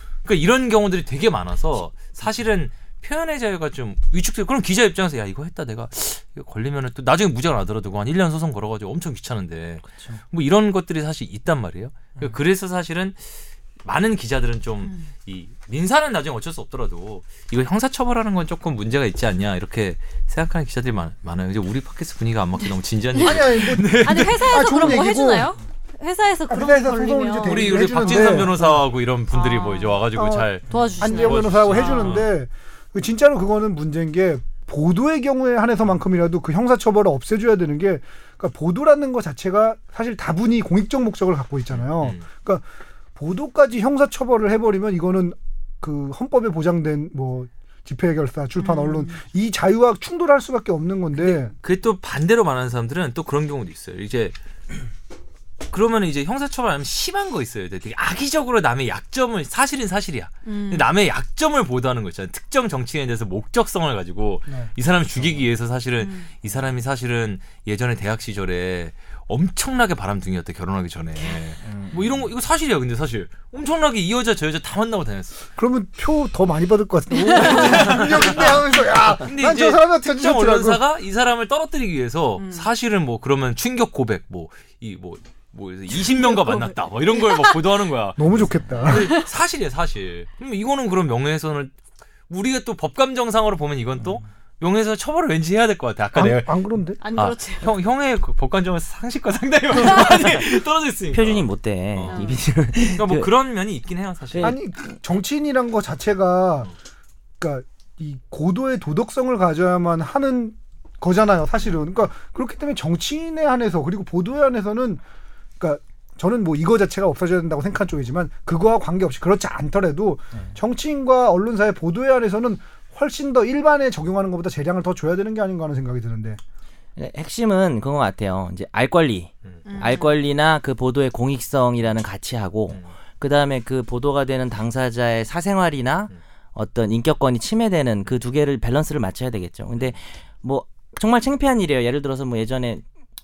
그러니까 이런 경우들이 되게 많아서 사실은 표현의 자유가 좀 위축돼. 그럼 기자 입장에서 야 이거 했다 내가 이거 걸리면은 또 나중에 무죄가 나더라도 한 1년 소송 걸어가지고 엄청 귀찮은데 그쵸. 뭐 이런 것들이 사실 있단 말이에요. 음. 그러니까 그래서 사실은 많은 기자들은 좀 이 민사는 나중에 어쩔 수 없더라도 이거 형사처벌하는 건 조금 문제가 있지 않냐 이렇게 생각하는 기자들이 많, 아요 이제 우리 팟캐스트 분위기가 안 맞게 너무 진지한 얘기. 아니 아니 뭐 아니 회사에서 아, 좋은 그럼 뭐 얘기고. 해주나요? 회사에서 아, 그런 회사에서 거 소송을 이제 걸리면 되게- 우리 얘기를 우리 해주는데. 박진선 변호사하고 이런 분들이 아. 뭐 이제 와가지고 네. 어, 잘 도와주시나요? 안지영 뭐 변호사하고 진짜. 해주는데 그 진짜로 그거는 문제인 게 보도의 경우에 한해서만큼이라도 그 형사처벌을 없애줘야 되는 게 그러니까 보도라는 것 자체가 사실 다분히 공익적 목적을 갖고 있잖아요. 음. 그러니까 보도까지 형사처벌을 해버리면 이거는 그 헌법에 보장된 뭐 집회결사, 출판, 음. 언론 이 자유와 충돌할 수밖에 없는 건데 그게 또 반대로 말하는 사람들은 또 그런 경우도 있어요. 이제 그러면 이제 형사처벌하면 심한 거 있어요. 되게 악의적으로 남의 약점을 사실은 사실이야. 음. 근데 남의 약점을 보도하는 거 있잖아요. 특정 정치인에 대해서 목적성을 가지고 네. 이 사람을 죽이기 위해서 사실은 이 사람이 사실은 예전에 대학 시절에 엄청나게 바람둥이였대 결혼하기 전에 뭐 이런 거 이거 사실이야 근데 사실 엄청나게 이 여자 저 여자 다 만나고 다녔어 그러면 표 더 많이 받을 것 같은데. 능력인데 하면서 야, 근데 난 저 이제 사람한테 특정 주셨더라고. 언론사가 이 사람을 떨어뜨리기 위해서 음. 사실은 뭐 그러면 충격 고백 뭐 이 뭐 뭐 20명과 만났다 뭐 이런 걸 막 보도하는 거야 너무 좋겠다. 네. 근데 사실이야 사실. 그럼 이거는 그럼 명예훼손을 우리가 또 법감정상으로 보면 이건 음. 또 명예훼손 처벌을 왠지 해야 될 것 같아. 아까 안, 내가 안 그런데? 안 그렇죠. 아, 그렇죠. 그렇지. 형 형의 그 법감정은 상식과 상당히 많이 떨어져 있으니까. 표준이 못돼 어. 이 비디오 네. 그러니까 뭐 그런 면이 있긴 해요 사실. 아니 정치인이란 거 자체가 그러니까 이 고도의 도덕성을 가져야만 하는 거잖아요, 사실은. 그러니까 그렇기 때문에 정치인에 한해서 그리고 보도에 한해서는 그러니까 저는 뭐 이거 자체가 없어져야 된다고 생각한 쪽이지만 그거와 관계없이 그렇지 않더라도 네. 정치인과 언론사의 보도에 한해서는 훨씬 더 일반에 적용하는 것보다 재량을 더 줘야 되는 게 아닌가 하는 생각이 드는데 예, 핵심은 그런 것 같아요. 이제 알 권리, 음. 알 권리나 그 보도의 공익성이라는 가치하고 그 다음에 그 보도가 되는 당사자의 사생활이나 음. 어떤 인격권이 침해되는 그 두 개를 밸런스를 맞춰야 되겠죠. 근데 뭐 정말 창피한 일이에요. 예를 들어서 뭐 예전에